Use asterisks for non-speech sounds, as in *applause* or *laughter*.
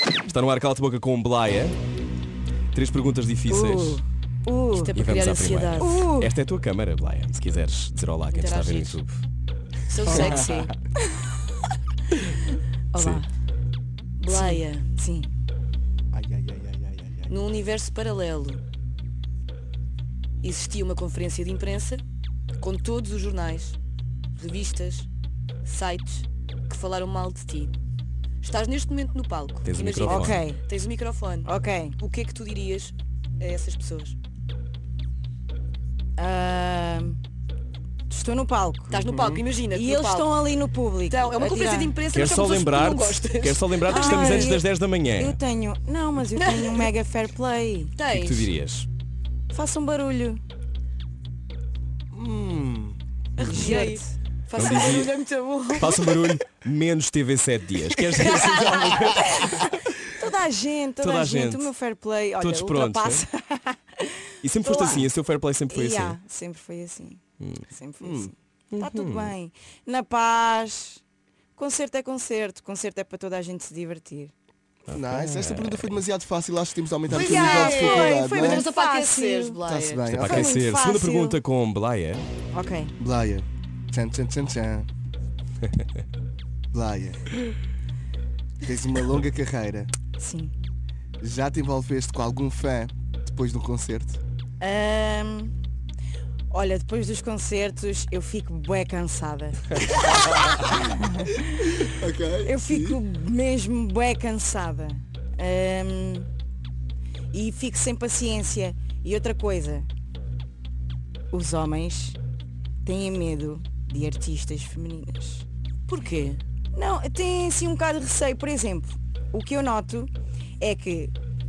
Está no ar cala boca com Blaia. Três perguntas difíceis. Uh, Isto é E vamos para criar à primeira. ansiedade. Uh. Esta é a tua câmara, Blaia. Se quiseres dizer olá a quem te está a ver no Interagir. YouTube. Sou sexy. *laughs* Olá. Blaia. Sim. Ai, ai, ai, ai, ai, ai, ai. Num universo paralelo, existia uma conferência de imprensa com todos os jornais, revistas, sites que falaram mal de ti. Estás neste momento no palco. Tens o Tá Imagina, microfone. Ok, Tens o microfone. ok. O que é que tu dirias a essas pessoas? Ah, estou no palco. Estás no Tá, é palco, imagina. Uhum. E eles estão ali no público. Então, é uma a conferência de tirar. imprensa Quero mas só são pessoas que tu lembrar não gostas. quero só lembrar que Ah, estamos antes eu- das 10 da manhã. Eu tenho. Não, mas eu tenho *laughs* um mega fair play. O que é que Tens. tu dirias? Façam barulho. Hum. Arrepiei-te. Faça Não dizia- barulho, é muito bom. Faça um barulho, menos TV 7 dias. Queres que seja algo? *laughs* Toda a gente, toda, a gente. é? O meu fair play, olha, Todos prontos, ultrapassa. E sempre foste Olá. assim, esse teu fair play sempre foi E assim. há, Hum. Uhum. sempre foi assim. Sempre foi assim. Está tudo bem. Na paz. Concerto é concerto. Concerto é para toda a gente se divertir. Nice. Esta pergunta foi demasiado fácil. Acho que temos de aumentar Pois um bocadinho é, a dificuldade. foi, foi não Mas não só para Fácil. aqueceres, Blaia. Está-se bem. É para Foi muito aquecer. fácil. Segunda pergunta com Blaia. Ok. Blaia. Tchan, tchan, tchan, tchan. Blaia. Tens uma longa carreira. Sim. Já te envolveste com algum fã depois de um concerto? Ahm, olha, depois dos concertos eu fico bué cansada. Ok. Eu fico mesmo bué cansada. Ahm, e fico sem paciência. E outra coisa, os homens têm medo de artistas femininas. Porquê? Não, tem assim um bocado de receio. Por exemplo, o que eu noto é que